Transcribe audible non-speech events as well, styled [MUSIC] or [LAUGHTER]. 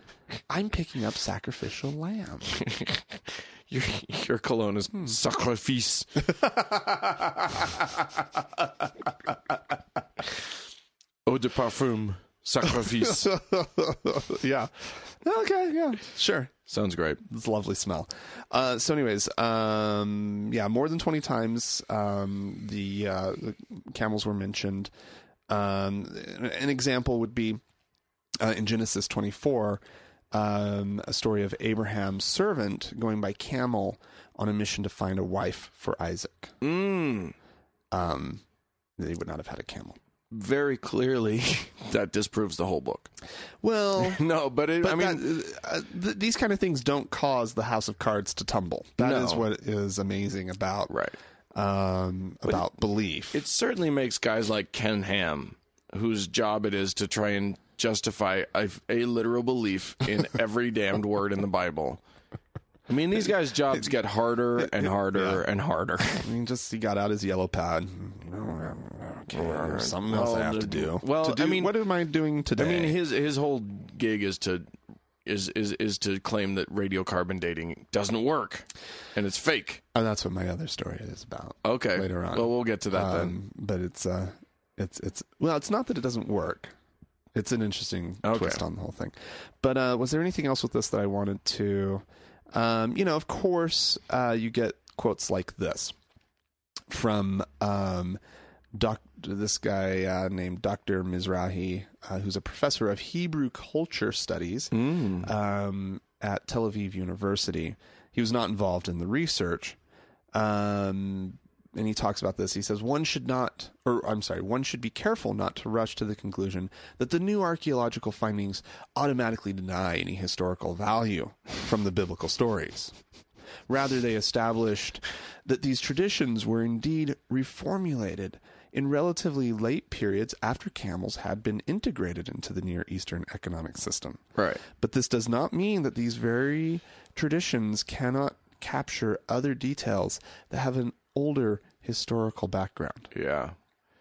I'm picking up sacrificial [LAUGHS] lamb. your your cologne is Hmm. [LAUGHS] sacrifice? Eau de parfum, [LAUGHS] sacrifice. yeah. Okay. Yeah. Sure. Sounds great. It's a lovely smell. Uh, so, anyways, um, yeah, more than twenty times um, the, uh, the camels were mentioned. Um, an example would be uh, in Genesis twenty-four, um, a story of Abraham's servant going by camel on a mission to find a wife for Isaac. Mm. Um, they would not have had a camel. very clearly [LAUGHS] that disproves the whole book. [LAUGHS] Well, No, but it, but I mean, that- uh, th- these kind of things don't cause the house of cards to tumble. That is No. what is amazing about right. um, about belief. It certainly makes guys like Ken Ham, whose job it is to try and justify a, a literal belief [LAUGHS] in every damned word in the Bible. I mean, these guys' jobs get harder and harder and [LAUGHS] harder. I mean, just he got out his yellow pad. Okay, there's something else I have to do. well, To do- I mean- what am I doing I today? mean, his his whole gig is to is is is to claim that radiocarbon dating doesn't work and it's fake. and that's what my other story is about. Okay, Later on. Well, we'll get to that then. Um, but it's uh, it's it's well, it's not that it doesn't work. It's an interesting Okay. twist on the whole thing. But uh, was there anything else with this that I wanted to? Um, you know, of course, uh, you get quotes like this from um, doc- this guy uh, named Dr. Mizrahi, uh, who's a professor of Hebrew culture studies um, at Tel Aviv University. He was not involved in the research. Um, and he talks about this. He says, one should not, or I'm sorry, one should be careful not to rush to the conclusion that the new archaeological findings automatically deny any historical value from the biblical stories. Rather, they established that these traditions were indeed reformulated in relatively late periods after camels had been integrated into the Near Eastern economic system. Right. But this does not mean that these very traditions cannot capture other details that have an older historical background. Yeah. I